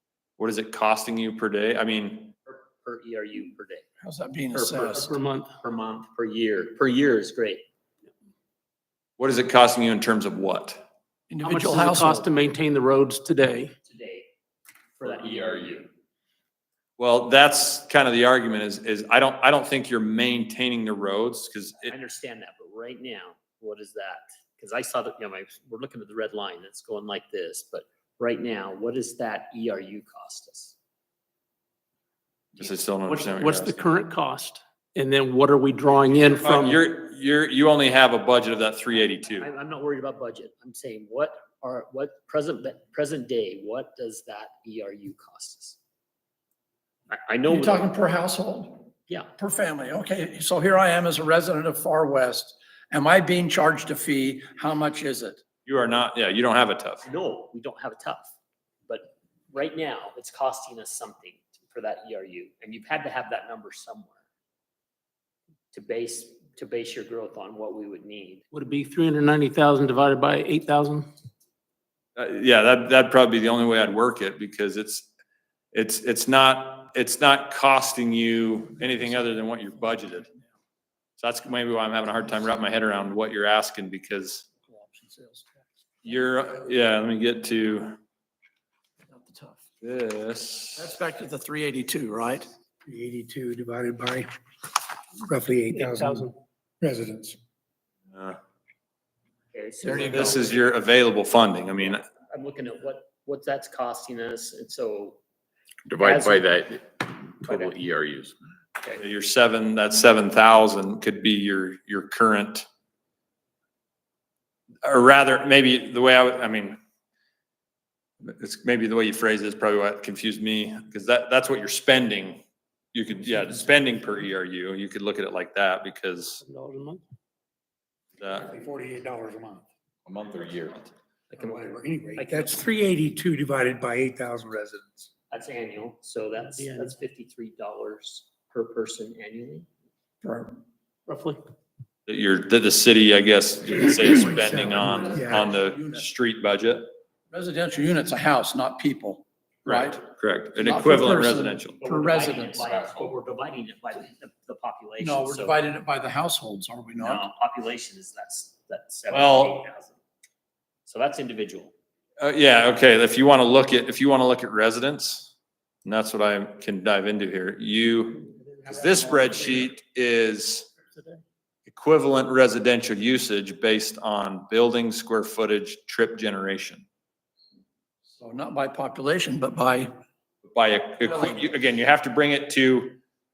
what is it costing you per day? I mean, per ERU per day, How's that being Per person. assessed? per month. per month, per year. Per year is great. what is it costing you in terms of what? How much Individual does it cost household? to maintain the roads today? Today. For that E ERU. Well, that's kind of the argument is, is I don't, I don't think you're maintaining the roads because I it, understand that, but right now, what is that? Because I saw that, you know, my, we're looking at the red line that's going like this, but right now, what does that ERU cost us? because I still don't What's, understand. what what's you're the asking. current cost? And then what are we drawing in Uh, from? You're, you're, you only have a budget of that three eighty-two. I'm, I'm not worried about budget. I'm saying what are, what present, present day, what does that ERU cost us? I, I know. You're what- talking per household? Yeah. Per family. Okay, so here I am as a resident of Far West. Am I being charged a fee? How much is it? You are not, yeah, you don't have a tough. No, we don't have a tough. But right now, it's costing us something for that ERU, and you've had to have that number somewhere to base, to base your growth on what we would need. Would it be three hundred ninety thousand divided by eight thousand? Uh, yeah, that, that'd probably be the only way I'd work it because it's, it's, it's not, it's not costing you anything other than what you budgeted. So that's maybe why I'm having a hard time wrapping my head around what you're asking because you're, yeah, let me get to That's this. back to the three eighty-two, right? 82 divided by roughly 8,000 residents. Uh, Okay, so There you go. This is your available funding. I mean, I'm looking at what, what that's costing us, and so, Divide As- by that total ERUs. your seven, that seven thousand could be your, your current. Or rather, maybe the way I would, I mean, it's maybe the way you phrase it is probably what confused me, because that, that's what you're spending. You could, yeah, spending per ERU, you could look at it like that because Dollars a month? that, $48 a month. A month or a year. Whatever, anyway, Like- that's 382 divided by 8,000 residents. that's annual, so that's, Yeah. that's fifty-three dollars per person annually. Roughly. that you're, that the city, I guess, you could say is spending on, Yeah. on the street budget. Residential unit's a house, not people. Right. Correct, an Not per equivalent person. residential. But Per we're dividing it residence. by- But we're dividing it by the, the population. No, we're so- dividing it by the households, are we not? No, population is that's, that's seven, Well- eight thousand. So that's individual. Uh, yeah, okay, if you want to look at, if you want to look at residents, and that's what I can dive into here, you, 'cause this spreadsheet is equivalent residential usage based on building square footage, trip generation. So not by population, but by, By, a- equi- you- again, you have to bring it to